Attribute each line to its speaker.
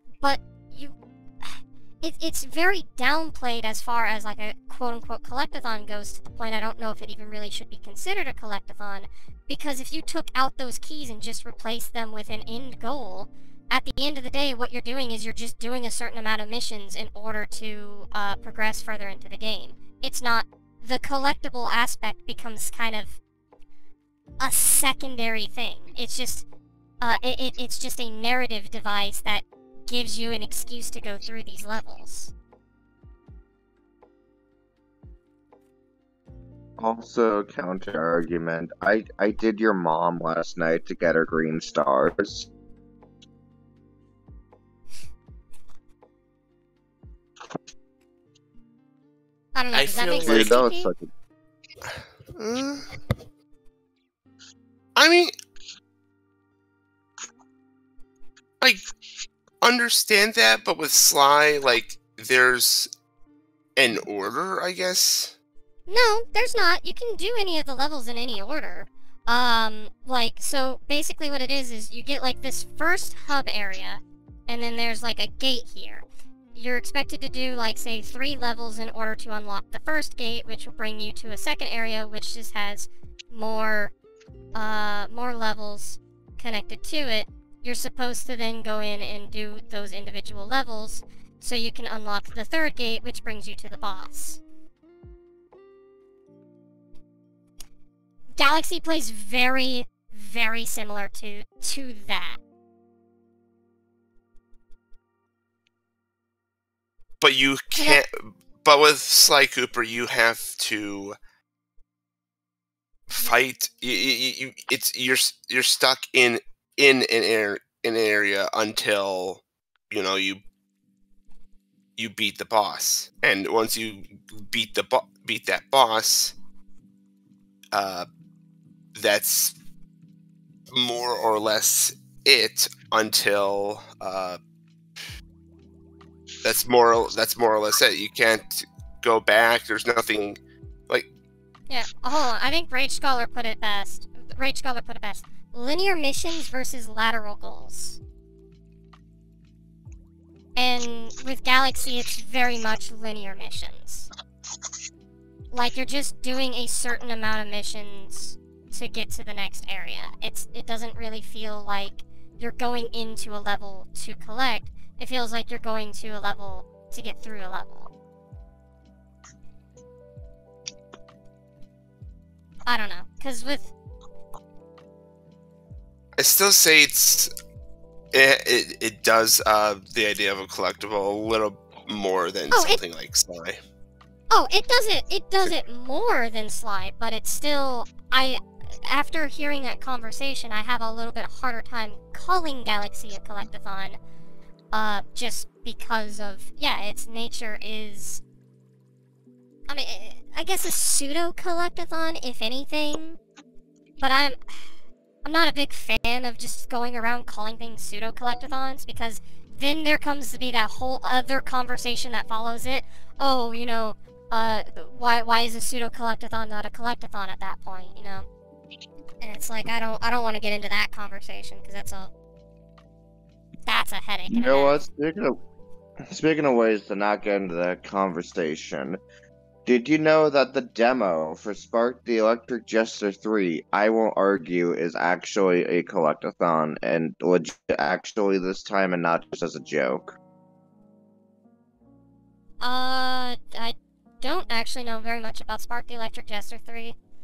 Speaker 1: But you... It, it's very downplayed as far as like a quote-unquote collectathon goes to the point I don't know if it even really should be considered a collectathon. Because if you took out those keys and just replaced them with an end goal, at the end of the day, what you're doing is you're just doing a certain amount of missions in order to uh, progress further into the game. It's not... The collectible aspect becomes kind of a secondary thing. It's just... Uh, it, it, it's just a narrative device that gives you an excuse to go through these levels.
Speaker 2: Also, counter argument. I I did your mom last night to get her green stars.
Speaker 1: I don't know,
Speaker 3: I
Speaker 1: does that
Speaker 3: feel
Speaker 1: make
Speaker 2: Dude,
Speaker 1: sense
Speaker 2: that
Speaker 1: to
Speaker 2: was
Speaker 1: you?
Speaker 2: such
Speaker 3: Mm. I mean, like, understand that, but with Sly, like, there's an order, I guess.
Speaker 1: No, there's not. You can do any of the levels in any order. Um, like, so basically what it is is you get like this first hub area, and then there's like a gate here. You're expected to do like say three levels in order to unlock the first gate, which will bring you to a second area, which just has more, uh, more levels connected to it. You're supposed to then go in and do those individual levels, so you can unlock the third gate, which brings you to the boss. Galaxy plays very, very similar to to that.
Speaker 3: But you can't. But with Sly Cooper, you have to fight. You, you, you, it's you're you're stuck in in an air an area until you know you you beat the boss, and once you beat the bo- beat that boss, uh, that's more or less it until uh that's more that's more or less it you can't go back there's nothing
Speaker 1: like Yeah, on. I think Rage Scholar put it best. Rage Scholar put it best. Linear missions versus lateral goals. And with Galaxy, it's very much linear missions. Like you're just doing a certain amount of missions to get to the next area. It's it doesn't really feel like you're going into a level to collect. It feels like you're going to a level to get through a level. I don't know, cause with
Speaker 3: i still say it's it it, it does uh the idea of a collectible a little more than
Speaker 1: Oh, it-
Speaker 3: something like Sly.
Speaker 1: Oh, it does it. It does it more than Sly, but it's still. I, after hearing that conversation, I have a little bit harder time calling Galaxy a collectathon. Uh, just because of yeah, its nature is. I mean, I guess a pseudo collectathon, if anything. But I'm, I'm not a big fan of just going around calling things pseudo collectathons because then there comes to be that whole other conversation that follows it. Oh, you know, uh, why why is a pseudo collectathon not a collectathon at that point? You know, and it's like I don't I don't want to get into that conversation because that's a that's a headache.
Speaker 2: You know what? Speaking of speaking of ways to not get into that conversation, Did you know that the demo for Spark the Electric Jester 3, I won't argue, is actually a collectathon and legit actually this time and not just as a joke?
Speaker 1: Uh, I don't actually know very much about Spark the Electric Jester 3.